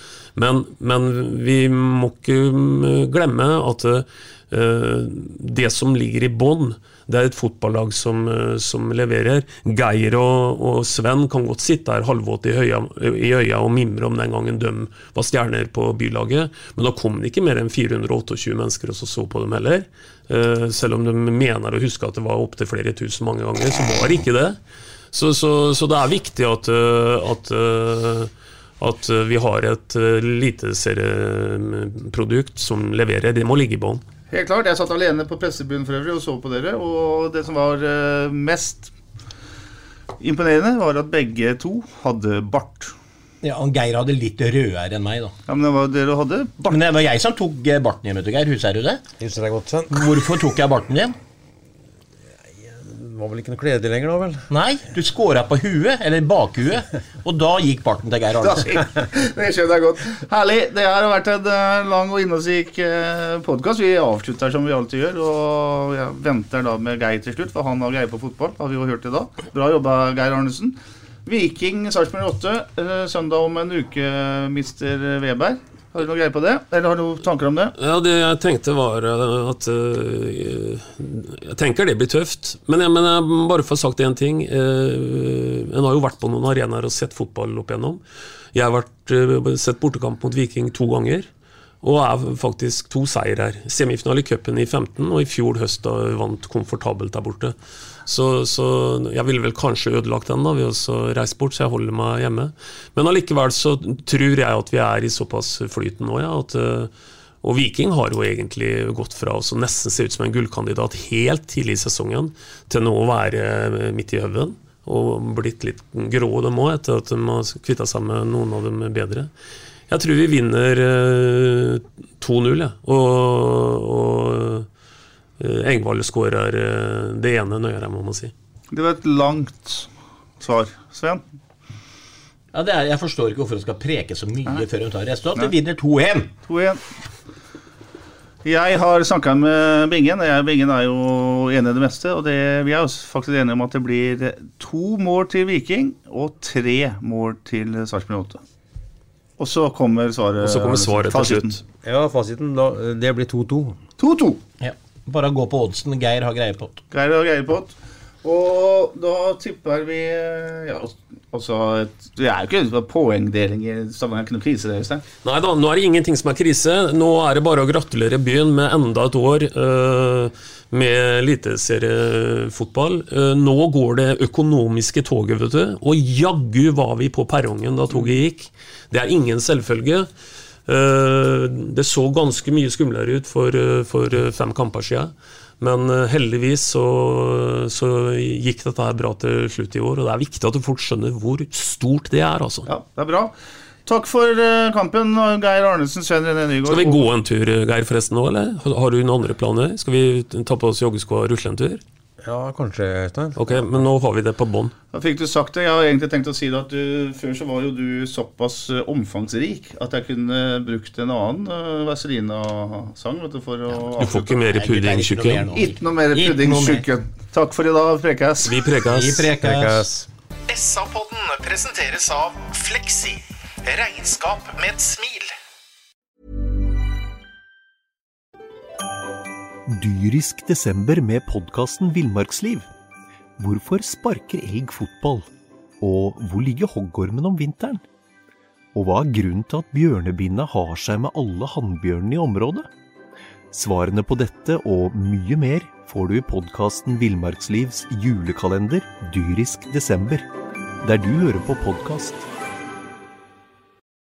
Men, men vi må ikke mm, glemme at eh, det som ligger i bånn, det er et fotballag som, eh, som leverer. Geir og, og Sven kan godt sitte her halvvåte i, i øya og mimre om den gangen de var stjerner på bylaget, men da kom det ikke mer enn 428 mennesker og så, på dem heller. Eh, selv om de mener å huske at det var opptil flere tusen mange ganger, så var det ikke det. Så, så, så det er viktig at, eh, at at vi har et lite serieprodukt som leverer. Det må ligge i bånn. Helt klart. Jeg satt alene på pressebunnen for øvrig og så på dere. Og det som var eh, mest imponerende, var at begge to hadde bart. Ja, og Geir hadde litt rødere enn meg, da. Ja, Men det var dere hadde bart. Men det var jeg som tok eh, barten din, vet du, Geir. Husker du det? Husker jeg godt. Hvorfor tok jeg barten din? Var vel ikke noe kledelig lenger da, vel? Nei, du skåra på huet, eller bakhuet, og da gikk barten til Geir Arnesen. Det skjønner jeg godt. Herlig. Det her har vært en eh, lang og innholdsrik podkast. Vi avslutter som vi alltid gjør. Og jeg venter da med Geir til slutt, for han har greie på fotball. Har vi jo hørt i dag. Bra jobba, Geir Arnesen. Viking Sarpsborg 8. eh, Søndag om en uke, mister Weberg. Har du noe greie på det? Eller har du noen tanker om det? Ja, det jeg tenkte var eh, at eh, Jeg tenker det blir tøft. Men, jeg, men jeg, bare for å ha sagt én ting. eh, En har jo vært på noen arenaer og sett fotball opp igjennom. Jeg har vært, sett bortekamp mot Viking to ganger. Og er faktisk to seier her. Semifinale i cupen i 15, og i fjor høst da vant komfortabelt der borte. Så, så jeg ville vel kanskje ødelagt den da ved å reise bort, så jeg holder meg hjemme. Men allikevel så tror jeg at vi er i såpass flyten nå, ja. At, eh, og Viking har jo egentlig gått fra å nesten se ut som en gullkandidat helt tidlig i sesongen, til nå å være midt i haugen. Og blitt litt grå, dem òg, etter at de har kvitta seg med noen av dem bedre. Jeg tror vi vinner eh, 2-0, jeg. Og, og eh, Engvald skårer eh, det ene nøyere, må man si. Det var et langt svar. Sven? Ja, det er, jeg forstår ikke hvorfor hun skal preke så mye før hun tar resultat. Det vinner 2-1. 2-1. Jeg har snakka med Bingen, og jeg Bingen er jo enig i det meste. Og det, vi er jo faktisk enige om at det blir to mål til Viking og tre mål til Sarpsborg 8. Og så kommer svaret. Og så kommer svaret til slutt. Ja, fasiten da, det blir 2-2. 2-2. Ja. Bare gå på oddsen. Geir har greie på det. Geir har greie på det. Og da tipper vi Ja, altså et- Det er jo ikke poengdeling i Stavanger, ikke noe krise, det, Øystein. Nei da, nå er det ingenting som er krise. Nå er det bare å gratulere byen med enda et år uh, med eliteseriefotball. Eh, nå går det økonomiske toget, vet du. Og jaggu var vi på perrongen da toget gikk. Det er ingen selvfølge. Eh, det så ganske mye skumlere ut for, eh, for eh, fem kamper siden. Men heldigvis så, så gikk dette her bra til slutt i år, og det er viktig at du folk skjønner hvor stort det er. altså. Ja, det er bra. Takk for kampen, Geir Arnesen, Svein René Nygaard. Skal vi gå en tur, Geir, forresten nå, eller? Har du noen andre planer? Skal vi ta på oss joggesko og rusle en tur? Ja, kanskje, Øystein. Ok, men nå har vi det på bånn. Da fikk du sagt det. Jeg har egentlig tenkt å si det at du, før så var jo du såpass eh, omfangsrik at jeg kunne brukt en annen uh, Vazelina-sang vet du, for å Du får ikke mer puddingtjukken? Ikke noe mer Ikke pudding, noe mer. tjukken. Takk for i dag, Prekes. Vi prekes. Vi prekes. SA-podden presenteres av Fleksi. Regnskap med et smil. Dyrisk desember med podkasten Villmarksliv. Hvorfor sparker elg fotball? Og hvor ligger hoggormen om vinteren? Og hva er grunnen til at bjørnebinna har seg med alle hannbjørnene i området? Svarene på dette og mye mer får du i podkasten Villmarkslivs julekalender Dyrisk desember, der du hører på podkast.